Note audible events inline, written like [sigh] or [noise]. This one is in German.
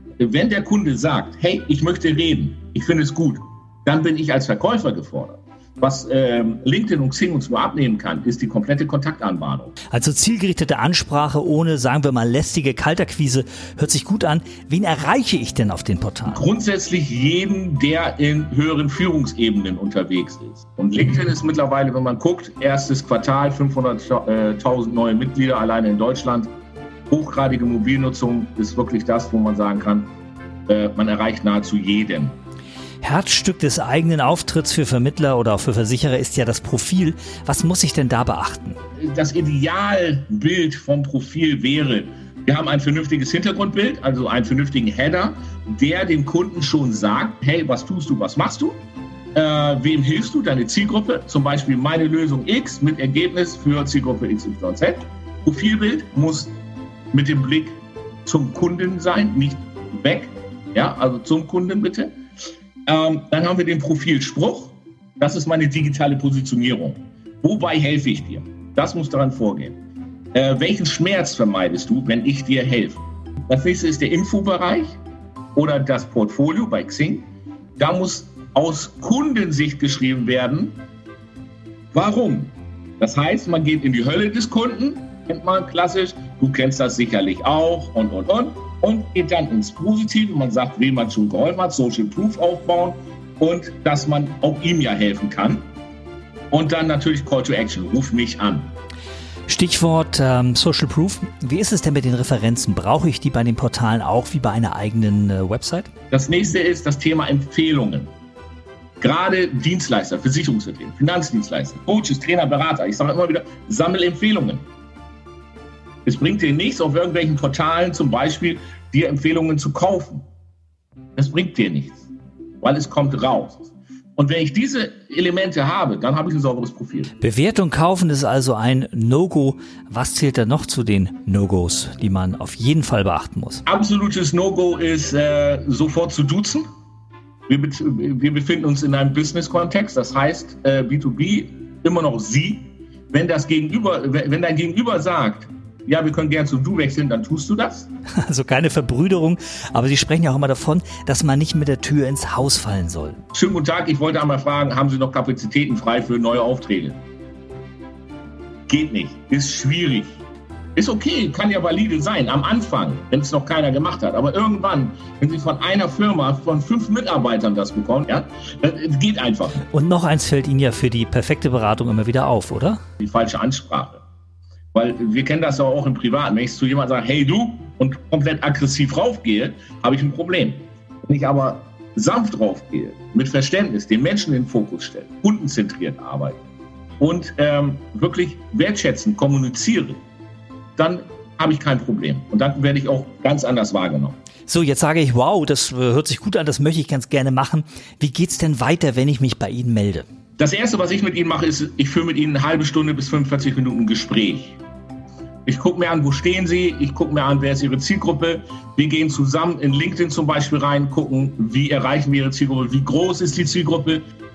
wenn der Kunde sagt, hey, ich möchte reden, ich finde es gut, dann bin ich als Verkäufer gefordert. Was äh, LinkedIn und Xing uns nur abnehmen kann, ist die komplette Kontaktanbahnung. Also zielgerichtete Ansprache ohne, sagen wir mal, lästige Kalterquise hört sich gut an. Wen erreiche ich denn auf den Portalen? Grundsätzlich jeden, der in höheren Führungsebenen unterwegs ist. Und LinkedIn ist mittlerweile, wenn man guckt, erstes Quartal 500.000 neue Mitglieder alleine in Deutschland. Hochgradige Mobilnutzung ist wirklich das, wo man sagen kann, äh, man erreicht nahezu jeden. Herzstück des eigenen Auftritts für Vermittler oder auch für Versicherer ist ja das Profil. Was muss ich denn da beachten? Das Idealbild vom Profil wäre, wir haben ein vernünftiges Hintergrundbild, also einen vernünftigen Header, der dem Kunden schon sagt, hey, was tust du, was machst du? Äh, wem hilfst du, deine Zielgruppe? Zum Beispiel meine Lösung X mit Ergebnis für Zielgruppe XYZ. Profilbild muss mit dem Blick zum Kunden sein, nicht weg. Ja, also zum Kunden bitte. Ähm, dann haben wir den Profilspruch. Das ist meine digitale Positionierung. Wobei helfe ich dir? Das muss daran vorgehen. Äh, welchen Schmerz vermeidest du, wenn ich dir helfe? Das nächste ist der Infobereich oder das Portfolio bei Xing. Da muss aus Kundensicht geschrieben werden, warum. Das heißt, man geht in die Hölle des Kunden, kennt man klassisch, du kennst das sicherlich auch und, und, und und geht dann ins Positive. Man sagt, wem man schon geholfen hat, Social Proof aufbauen und dass man auch ihm ja helfen kann. Und dann natürlich Call to Action, ruf mich an. Stichwort ähm, Social Proof. Wie ist es denn mit den Referenzen? Brauche ich die bei den Portalen auch wie bei einer eigenen äh, Website? Das nächste ist das Thema Empfehlungen. Gerade Dienstleister, Versicherungsvertreter, Finanzdienstleister, Coaches, Trainer, Berater. Ich sage immer wieder, sammel Empfehlungen. Es bringt dir nichts, auf irgendwelchen Portalen zum Beispiel dir Empfehlungen zu kaufen. Das bringt dir nichts, weil es kommt raus. Und wenn ich diese Elemente habe, dann habe ich ein sauberes Profil. Bewertung kaufen ist also ein No-Go. Was zählt da noch zu den No-Gos, die man auf jeden Fall beachten muss? Absolutes No-Go ist äh, sofort zu duzen. Wir, wir, befinden uns in einem Business-Kontext, das heißt äh, B2B immer noch Sie. Wenn das Gegenüber, wenn dein Gegenüber sagt, ja, wir können gerne zu Du wechseln, dann tust du das. [laughs] Also keine Verbrüderung, aber Sie sprechen ja auch immer davon, dass man nicht mit der Tür ins Haus fallen soll. Schönen guten Tag, ich wollte einmal fragen, haben Sie noch Kapazitäten frei für neue Aufträge? Geht nicht, ist schwierig. Ist okay, kann ja valide sein am Anfang, wenn es noch keiner gemacht hat. Aber irgendwann, wenn Sie von einer Firma, von fünf Mitarbeitern das bekommen, ja, das geht einfach. Und noch eins fällt Ihnen ja für die perfekte Beratung immer wieder auf, oder? Die falsche Ansprache. Weil wir kennen das ja auch im Privaten. Wenn ich zu jemandem sage, hey du, und komplett aggressiv raufgehe, habe ich ein Problem. Wenn ich aber sanft raufgehe, mit Verständnis, den Menschen in den Fokus stelle, kundenzentriert arbeite und ähm, wirklich wertschätzend kommuniziere, dann habe ich kein Problem. Und dann werde ich auch ganz anders wahrgenommen. So, jetzt sage ich, wow, das äh, hört sich gut an, das möchte ich ganz gerne machen. Wie geht es denn weiter, wenn ich mich bei Ihnen melde? Das erste, was ich mit Ihnen mache, ist, ich führe mit Ihnen eine halbe Stunde bis 45 Minuten Gespräch. Ich gucke mir an, wo stehen Sie, ich gucke mir an, wer ist Ihre Zielgruppe. Wir gehen zusammen in LinkedIn zum Beispiel rein, gucken, wie erreichen wir Ihre Zielgruppe, wie groß ist die Zielgruppe.